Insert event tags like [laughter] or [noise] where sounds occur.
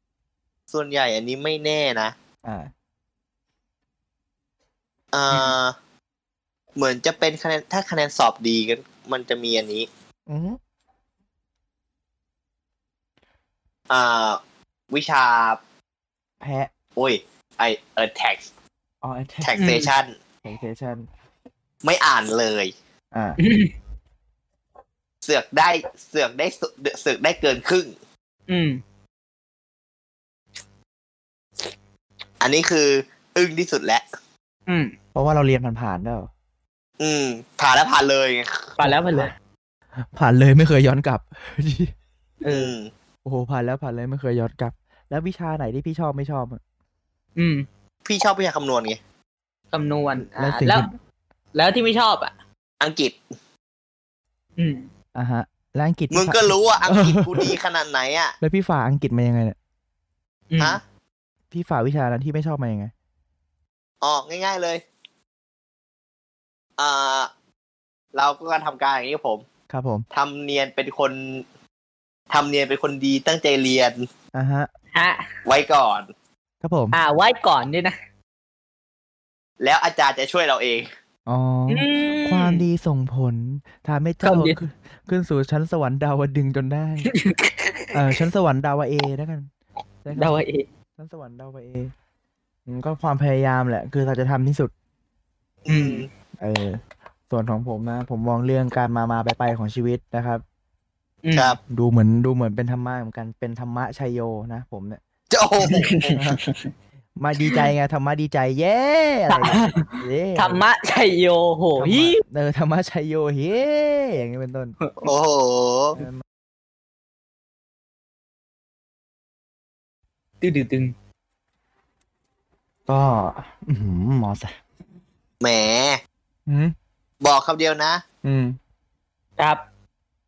ส่วนใหญ่อันนี้ไม่แน่นะ อ่า เออเหมือนจะเป็นคะแนนถ้าคะแนนสอบดีกัน มันจะมีอันนี้ อือฮึ อ่า วิชา แพะ โอ้ย ไอเออ tax อ๋อแท็ก [laughs] taxation แท็กเซชัน ไม่อ่านเลย อ่า เสือกได้เสือกได้สุเสือกได้เกินครึ่ง อืม อันนี้คืออึ้งที่สุดแล้ว อืม เพราะว่าเราเรียนผ่านๆแล้ว อืม ผ่านแล้วผ่านเลยไง ไปแล้วไปเลย ผ่านเลยไม่เคยย้อนกลับ อืม โอ้โหผ่านแล้วผ่านเลยไม่เคยย้อนกลับ แล้ววิชาไหนที่พี่ชอบไม่ชอบอะ อืม พี่ชอบวิชาคำนวณไง คำนวณอ่า แล้วสิ่งที่ แล้ว แล้วที่ไม่ชอบอ่ะ อังกฤษ อืม อ่ะฮะแล้วอังกฤษ มึงก็รู้ [laughs] ว่าอังกฤษกูดีขนาดไหนอ่ะ แล้วพี่ฝ่าอังกฤษมายังไงเนี่ย อืม ฮะ พี่ฝ่าวิชานั้นที่ไม่ชอบมายังไง อ๋อง่าย ๆเลยอ่าเราก็การทำการอย่างนี้ครับผม ครับผม ทำเนียนเป็นคนทำเนียนเป็นคนดีตั้งใจเรียน อ่ะฮะ ฮะ ไว้ก่อน ครับผม อ่าไหว้ก่อนด้วยนะ แล้วอาจารย์จะช่วยเราเอง อ๋ออ อื ความดีส่งผลทำให้เจ้า ความดี ขึ้นขึ้นสู่ชั้นสวรรค์ดาวดึงจนได้เออชั้นสวรรค์ดาวเอแล้วกันใช้คำ เดาเอาเอง ชั้นสวรรค์ดาวเออืมก็ความพยายามแหละ คือเราจะทำที่สุด อืม เออ ส่วนของผมนะ ผมมองเรื่องการมามาไปไปของชีวิตนะครับ อืม ครับ ดูเหมือนดูเหมือนเป็นธรรมะเหมือนกันเป็นธรรมะชัยโยนะผมเนี่ย จะโอ้โห มาดีใจไงธรรมะดีใจ เย้อะไรอย่างเงี้ยเย้ ธรรมะชัยโยโห ธรรมะ ย เออธรรมะชัยโยเฮ้อย่างนี้เป็นต้น โอ้โห ตึ้งตึ้งตึ้ง ก็อื้อหือหมอสะ แหม อืม บอกคำเดียวนะ อืม ครับ